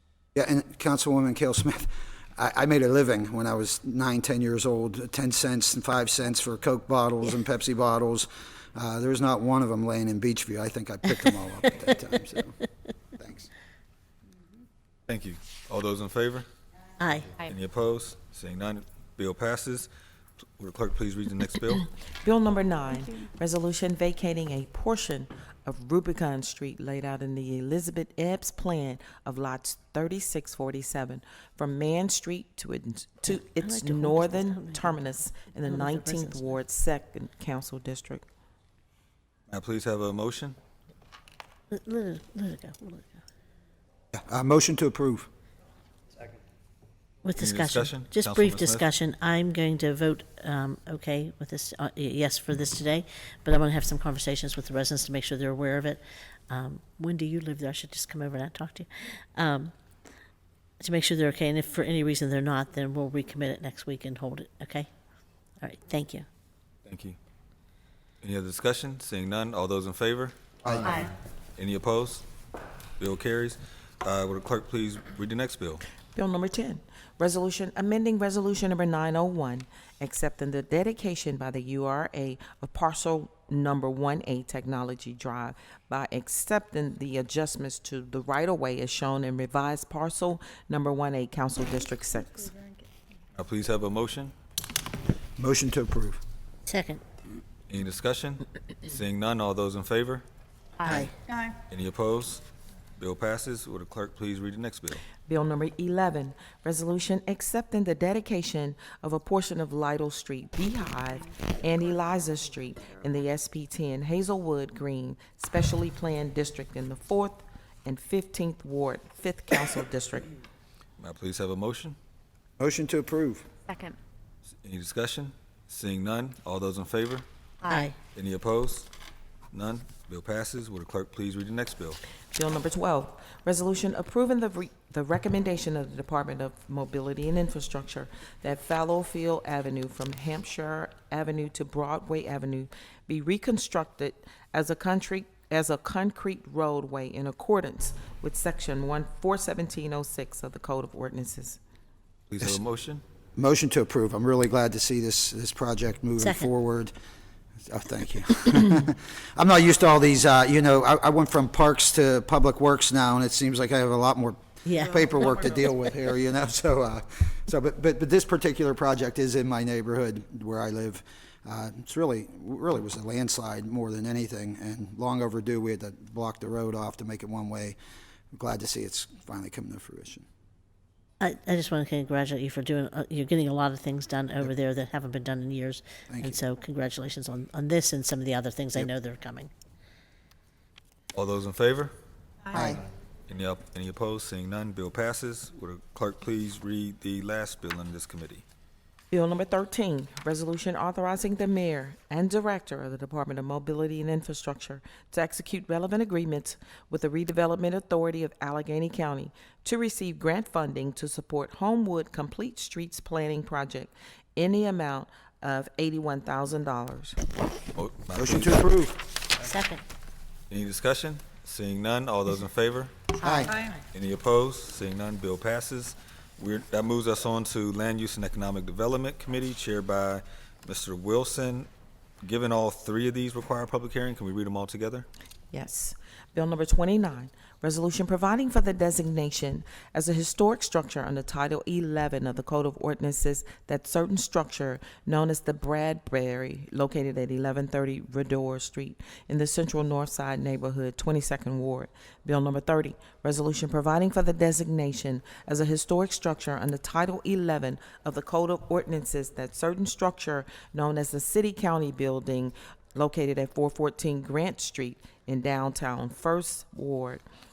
Yeah, and Councilwoman Kale Smith, I, I made a living when I was nine, ten years old, ten cents and five cents for Coke bottles and Pepsi bottles. Uh, there was not one of them laying in Beachview. I think I picked them all up at that time, so, thanks. Thank you. All those in favor? Aye. Any opposed? Seeing none, bill passes. Will the clerk please read the next bill? Bill number nine, resolution vacating a portion of Rubicon Street laid out in the Elizabeth Epps plan of lots thirty-six forty-seven from Man Street to its, to its northern terminus in the nineteenth ward, second council district. May I please have a motion? Let, let it, let it go. Let it go. Uh, motion to approve. With Any discussion, discussion? just brief Councilwoman Smith? discussion. I'm going to vote um, okay with this, uh, y- yes for this today, but I'm going to have some conversations with the residents to make sure they're aware of it. Um, Wendy, you live there. I should just come over and talk to you um, to make sure they're okay. And if for any reason they're not, then we'll recommit it next week and hold it. Okay. All right. Thank you. Thank you. Any other discussion? Seeing none, all those in favor? Any opposed? Bill carries. Uh, will the clerk please read the next bill? Bill number ten, resolution, amending resolution number nine oh one, accepting the dedication by the URA of parcel number one A Technology Drive by accepting the adjustments to the right-of-way as shown in revised parcel number one A Council District Six. May I please have a motion? Motion to approve. Second. Any discussion? Seeing none, all those in favor? Aye. Any opposed? Bill passes. Will the clerk please read the next bill? Bill number 11, resolution accepting the dedication of a portion of Lytle Street, Beehive, and Eliza Street in the SP 10 Hazelwood Green Specially Planned District in the 4th and 15th Ward, 5th Council District. May I please have a motion? Motion to approve. Second. Any discussion? Seeing none, all those in favor? Aye. Any opposed? None. Bill passes. Will the clerk please read the next bill? Bill number 12, resolution approving the, re- the recommendation of the Department of Mobility and Infrastructure that Fallowfield Avenue from Hampshire Avenue to Broadway Avenue be reconstructed as a country, as a concrete roadway in accordance with section 1, 41706 of the Code of Ordinances. Please have a motion. Motion to approve. I'm really glad to see this, this project moving Second. forward. Oh, thank you. I'm not used to all these, uh, you know, I, I went from parks to public works now, and it seems like I have a lot more Yeah. paperwork to deal with here, you know, so, uh, so, but, but, but this particular project is in my neighborhood where I live. Uh, it's really, really was a landslide more than anything, and long overdue, we had to block the road off to make it one-way. Glad to see it's finally coming to fruition. I, I just want to congratulate you for doing, uh, you're getting a lot of things done over there that haven't been done in years. and so, congratulations on, on this and some of the other things. I know they're coming. All those in favor? Aye. Any, op- any opposed? Seeing none, bill passes. Would the clerk please read the last bill in this committee? Bill number 13, resolution authorizing the mayor and director of the Department of Mobility and Infrastructure to execute relevant agreements with the Redevelopment Authority of Allegheny County to receive grant funding to support Homewood Complete Streets Planning Project in the amount of $81,000. Mo- may I Motion please- to approve. Second. Any discussion? Seeing none, all those in favor? Aye. Any opposed? Seeing none, bill passes. We're, that moves us on to Land Use and Economic Development Committee chaired by Mr. Wilson. Given all three of these require public hearing, can we read them all together? Yes. Bill number 29, resolution providing for the designation as a historic structure under Title 11 of the Code of Ordinances that certain structure known as the Bradbury, located at 1130 Redor Street in the Central North Side neighborhood, 22nd Ward. Bill number 30, resolution providing for the designation as a historic structure under Title 11 of the Code of Ordinances that certain structure known as the City County Building located at 414 Grant Street in downtown First Ward.